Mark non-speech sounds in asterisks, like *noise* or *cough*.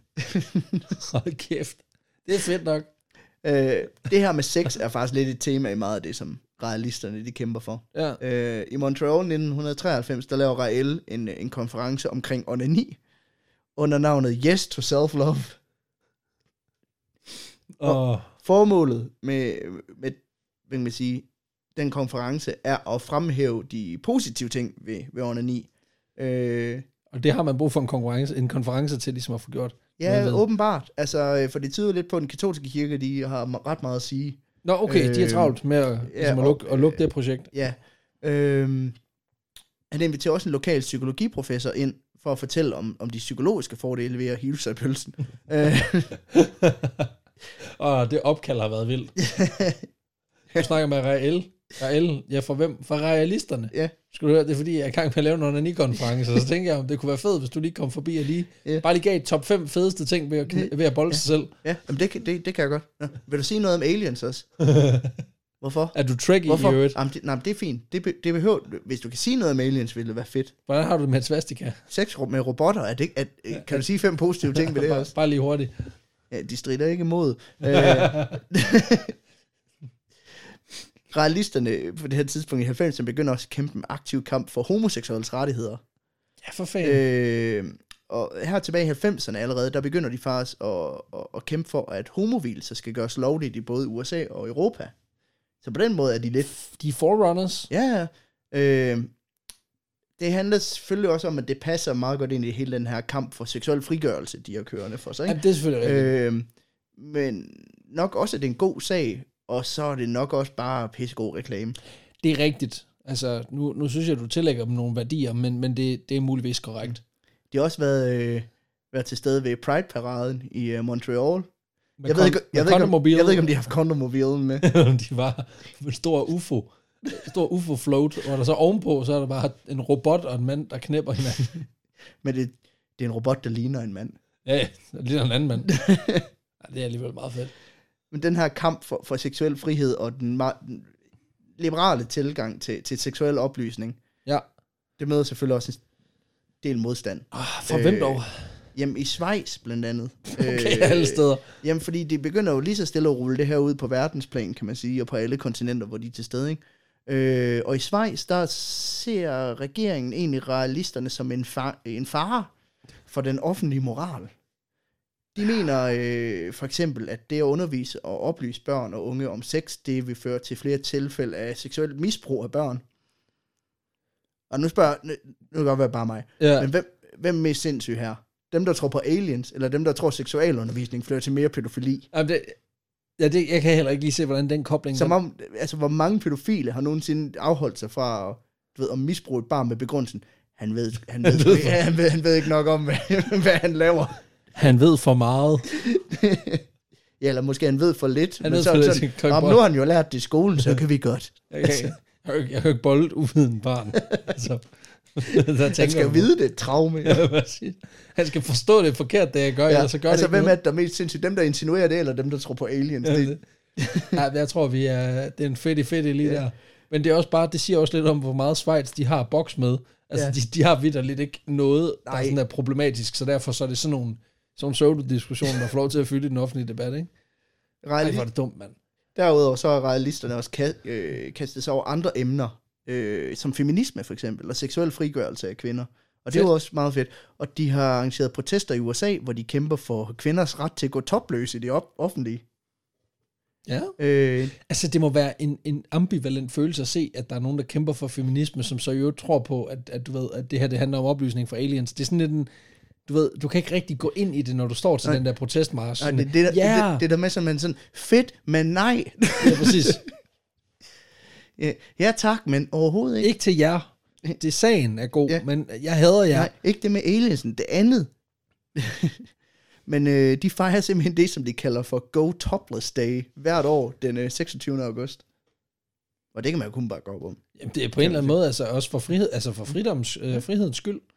Hold kæft. Det er fedt nok. Øh, det her med sex er faktisk lidt et tema i meget af det, som realisterne de kæmper for. Ja. Øh, I Montreal 1993, der laver Rael en, en konference omkring onani, under navnet Yes to Self-Love. Og, Formålet med, med hvad kan man sige, den konference er at fremhæve de positive ting ved, ved onani. Øh, og det har man brug for en, konkurrence, en konference til, ligesom at få gjort. Man Ja, ved. åbenbart. Altså, øh, for det tyder lidt på, at den katolske kirke, de har m- ret meget at sige. Nå, okay, øh, de er Øh, travlt med at, ligesom at, og- lukke, at lukke det projekt. Ja. Øhm, han inviterer også en lokal psykologiprofessor ind, for at fortælle om, om de psykologiske fordele ved at hive sig i pølsen. øh, Og det opkald har været vildt. Du snakker med Rael. Rael, ja, for hvem? For realisterne. ja, Skal du høre, det er fordi, jeg er i gang med at lave en onani-konference, så tænker jeg, om det kunne være fedt, hvis du lige kom forbi og lige, Ja. bare lige gav et top 5 fedeste ting ved at, kn- ved at bolde sig selv. ja. Jamen, det, kan- det, det kan jeg godt. Nå. Vil du sige noget om aliens også? Hvorfor? Er du trekkie i øvrigt? Hvorfor? Jamen, det, nej, men det er fint. Det, be- det behøver, hvis du kan sige noget om aliens, ville det være fedt. Hvordan har du det med et svastika? Sex med robotter, er det, er, kan du sige fem positive ting ved det også? Bare, bare lige hurtigt. Ja, de strider ikke imod. *laughs* Øh, Realisterne på det her tidspunkt i 90'erne begynder også at kæmpe en aktiv kamp for homoseksuelles rettigheder. Ja, for fanden. Øh. Øh, og her tilbage i 90'erne allerede, der begynder de faktisk at, at, at kæmpe for, at homovilser skal gøres lovligt i både USA og Europa. Så på den måde er de lidt De er forerunners. Ja, ja. øh, det handler selvfølgelig også om, at det passer meget godt ind i hele den her kamp for seksuel frigørelse, de har kørende for sig. Ja, Ikke? det er selvfølgelig rigtigt. Øh, men nok også, at det er en god sag, og så er det nok også bare pissegod reklame. Det er rigtigt. Altså, nu, nu synes jeg, du tillægger dem nogle værdier, men, men det, det er muligvis korrekt. De har også været, øh, været til stede ved Pride-paraden i øh, Montreal. Med Jeg ved, ikke, jeg, ved ikke, om, kondomobilen. jeg ved ikke, om de har haft kondomobilen med. *laughs* *laughs* de var en stor ufo. En stor ufo-float, hvor der så ovenpå, så er der bare en robot og en mand, der knæpper hinanden. Men det, det er en robot, der ligner en mand. Ja, ja, det ligner en *laughs* anden mand. Ja, det er alligevel meget fedt. Men den her kamp for, for seksuel frihed og den, meget- den liberale tilgang til, til seksuel oplysning, Ja. det møder selvfølgelig også en del modstand. Ah, for øh, hvem dog? Jamen i Schweiz blandt andet. *laughs* Okay, alle steder. Jamen fordi de begynder jo lige så stille at rulle det her ud på verdensplan, kan man sige, og på alle kontinenter, hvor de er til stede. Ikke? Øh, og i Schweiz, der ser regeringen egentlig realisterne som en, far, en fare for den offentlige moral. De mener øh, for eksempel, at det at undervise og oplyse børn og unge om sex, det vil føre til flere tilfælde af seksuelt misbrug af børn. Og nu spørger, nu, nu kan det godt være bare mig, Ja. men hvem, hvem er mest sindssyg her? Dem, der tror på aliens, eller dem, der tror, at seksualundervisning fører til mere pædofili? Jamen, det, ja, det, jeg kan heller ikke lige se, hvordan den kobling... Som den, om, altså, hvor mange pædofile har nogensinde afholdt sig fra at, du ved, at misbruge et barn med begrundelsen? Han ved, *laughs* han ved, ved for- ja, han ved, han ved ikke nok om, hvad, *laughs* hvad han laver. han ved for meget. ja, eller måske han ved for lidt. Han men ved så, for lidt, sådan, så kan jeg "Nå, men prøve." nu har han jo lært det i skolen, så kan vi godt. Jeg kan, ikke- jeg, kan ikke- jeg kan ikke bolde uviden barn. *laughs* Altså, der Han skal man- *laughs* vide det, traume. Ja, præcis. Han skal forstå det er forkert, det jeg gør, ja. ellers så gør altså, det hvem ikke er det, der er mest sindssygt? Dem, der insinuerer det, eller dem, der tror på aliens? noget. Det, Ja, det- jeg tror, vi er, det er en fedt fedt lige der. Men det er også bare, det siger også lidt om, hvor meget Schweiz de har boks med. Altså, ja. de, Ja. de har vidderligt ikke noget, der Nej. sådan er problematisk, så derfor så er det sådan nogle, sådan nogle pseudo-diskussioner, der får lov til at fylde i den offentlige debat, ikke? Ej, Reali- hvor er det dumt, mand. Derudover så har realisterne også ka- øh, kastet sig over andre emner, øh, som feminisme for eksempel, og seksuel frigørelse af kvinder. Og det er jo Fedt. også meget fedt. Og de har arrangeret protester i USA, hvor de kæmper for kvinders ret til at gå topløse i det op- offentlige. Ja. Øh, Altså, det må være en, en ambivalent følelse at se, at der er nogen, der kæmper for feminisme, som så jo tror på, at, at, du ved, at det her det handler om oplysning for aliens. Det er sådan lidt en, du ved, du kan ikke rigtig gå ind i det, når du står til Nej. den der protestmarsch. og Sådan, det, det, der, ja, det, det der med, som man sådan, fedt, men nej. *laughs* ja, præcis. ja, ja tak, men overhovedet ikke. Ikke til jer. det sagen er god, Ja. ja. men jeg hader Ja. jer. Nej, ikke det med aliensen, det andet. *laughs* Men øh, de fejrer simpelthen det, som de kalder for Go Topless Day hvert år den øh, 26. august. Og det kan man jo kun bare gå op om. Jamen, det er på en eller anden måde altså også for frihed, altså for fridoms, øh, frihedens skyld.